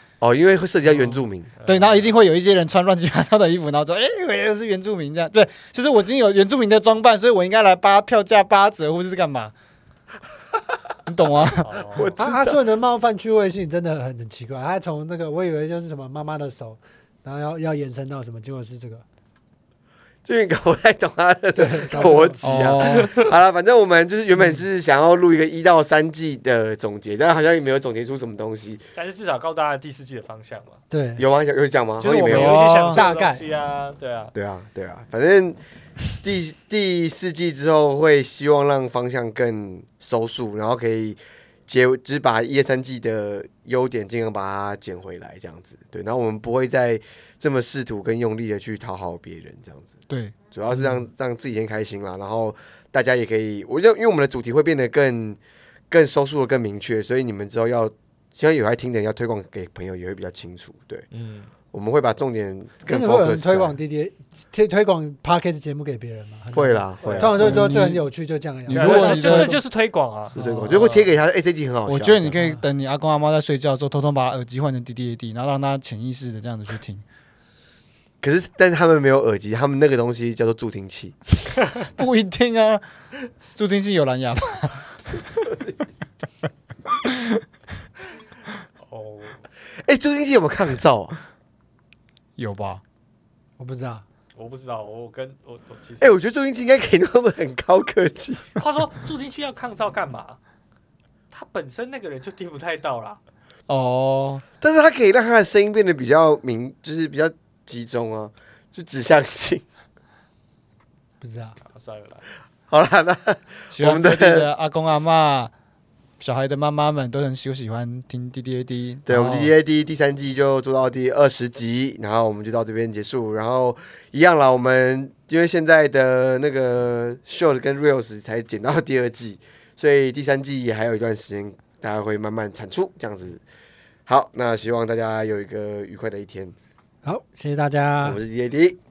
哦，因为会涉及到原住民，对，然后一定会有一些人穿乱七八糟的衣服，然后说：“哎、我又是原住民这样。”对，就是我已经有原住民的装扮，所以我应该来八票价八折，或是 干嘛？你懂吗？哦我他他说的冒犯趣味性真的很很奇怪。他从那个我以为就是什么妈妈的手，然后要要延伸到什么，结果是这 个。这个搞不太懂他的搞不懂逻辑啊。哦， 好了，反正我们就是原本是想要录一个一到三季的总结，但好像也没有总结出什么东西。但是至少告诉大家第四季的方向嘛，对，有吗？有有讲吗？就好是像也我没们有啊有有。一些想做大的概东西啊，对啊，对啊，对啊，反正 第第四季之后会希望让方向更收束，然后可以结，就是把一二三季的优点尽量把它捡回来，这样子。对，然后我们不会再这么试图跟用力的去讨好别人，这样子。对，主要是让让自己先开心啦，然后大家也可以，我就因为我们的主题会变得更更收束的更明确，所以你们之后要。现在有在听的人要推广给朋友也会比较清楚，对，嗯，我们会把重点更真的会有 focus 人推广在，滴滴推推广 podcast 节目给别人吗？很会，啦，会啦，通常就会说嗯这很有趣，就这样呀。你对啊如果这你这的这就是推广 啊，是这个，哦我觉得会贴给他。哎、这集很好笑。我觉得你可以等你阿公阿妈在睡觉的时候，偷偷把耳机换成 D D A D，然后让他潜意识的这样子去听。 可是，但是他们没有耳机，他们那个东西叫做助听器。不一定啊，注定是有蓝牙 吧？哦，哎、助听器有没有抗噪啊？ 有吧？我不知道，我不知道，我跟我我其实哎、，我觉得助听器应该给他们很高科技。 话说助听器要抗噪干嘛？他本身那个人就听不太到啦，哦，但是它可以让它的声音变得比较明，就是比较集中啊，就指向性。不知道。啊算了啦，好啦，那喜我欢们的 D D 的阿公阿妈、小孩的妈妈们都很喜喜欢听 D D A D。对我们 D A D 第三季就做到第二十集，然后我们就到这边结束。然后一样啦，我们因为现在的那个 short 跟 reels 才剪到第二季，所以第三季也还有一段时间，大家会慢慢产出这样子。好，那希望大家有一个愉快的一天。好，谢谢大家。我是 D A D。